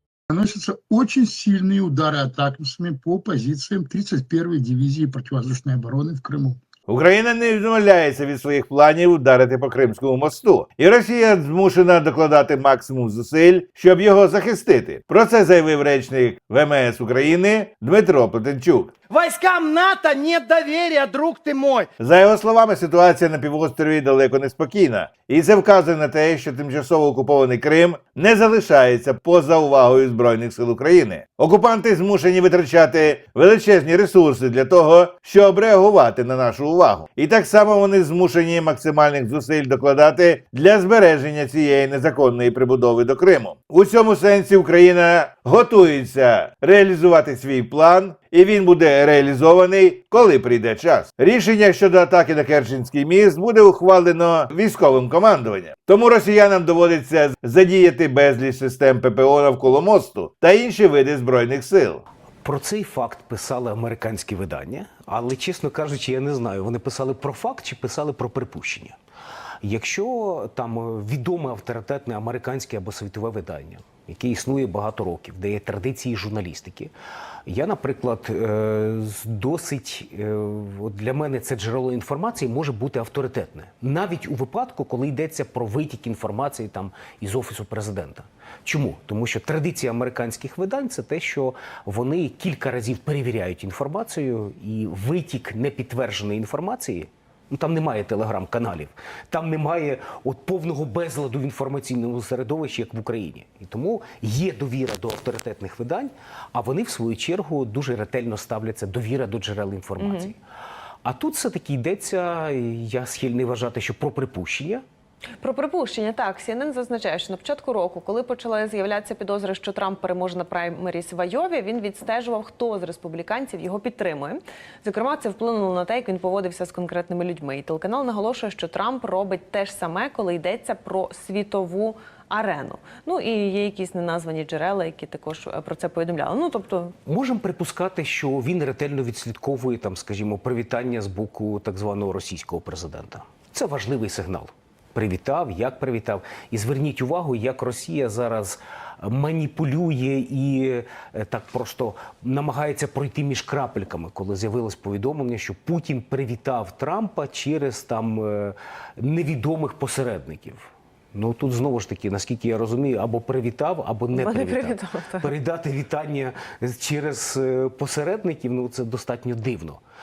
Наносятся очень сильные удары атаками по позициям 31-й дивизии противовоздушной обороны в Крыму. Україна не відмовляється від своїх планів ударити по Кримському мосту, і Росія змушена докладати максимум зусиль, щоб його захистити. Про це заявив речник ВМС України Дмитро Плетенчук. Войскам НАТО нет доверия, друг ты мой. За його словами, ситуація на півострові далеко не спокійна, і це вказує на те, що тимчасово окупований Крим не залишається поза увагою збройних сил України. Окупанти змушені витрачати величезні ресурси для того, щоб реагувати на нашу увагу. І так само вони змушені максимальних зусиль докладати для збереження цієї незаконної прибудови до Криму. У цьому сенсі Україна готується реалізувати свій план, і він буде реалізований, коли прийде час. Рішення щодо атаки на Керченський міст буде ухвалено військовим командуванням. Тому росіянам доводиться задіяти безліч систем ППО навколо мосту та інші види збройних сил. Про цей факт писали американські видання, але, чесно кажучи, я не знаю, вони писали про факт чи писали про припущення. Якщо там е, відоме авторитетне американське або світове видання, яке існує багато років, де є традиції журналістики, я, наприклад, е, досить е, для мене це джерело інформації може бути авторитетне, навіть у випадку, коли йдеться про витік інформації там із офісу президента. Чому? Тому що традиція американських видань це те, що вони кілька разів перевіряють інформацію, і витік непідтвердженої інформації. Ну там немає телеграм-каналів, там немає от повного безладу в інформаційному середовищі, як в Україні. І тому є довіра до авторитетних видань, а вони в свою чергу дуже ретельно ставляться довіра до джерел інформації. А тут все-таки йдеться, я схильний вважати, що про припущення. Про припущення так CNN зазначає, що на початку року, коли почали з'являтися підозри, що Трамп переможе на праймеріс в Айові, він відстежував, хто з республіканців його підтримує. Зокрема, це вплинуло на те, як він поводився з конкретними людьми. І телеканал наголошує, що Трамп робить те ж саме, коли йдеться про світову арену. Ну і є якісь неназвані джерела, які також е, про це повідомляли. Ну тобто, Можемо припускати, що він ретельно відслідковує там, скажімо, привітання з боку так званого російського президента. Це важливий сигнал. Привітав, як привітав. І зверніть увагу, як Росія зараз маніпулює і е, так просто намагається пройти між крапельками, коли з'явилось повідомлення, що Путін привітав Трампа через там е, невідомих посередників. Ну тут знову ж таки, наскільки я розумію, або привітав, або не не привітав. привітав. Передати вітання через е, посередників ну це достатньо дивно.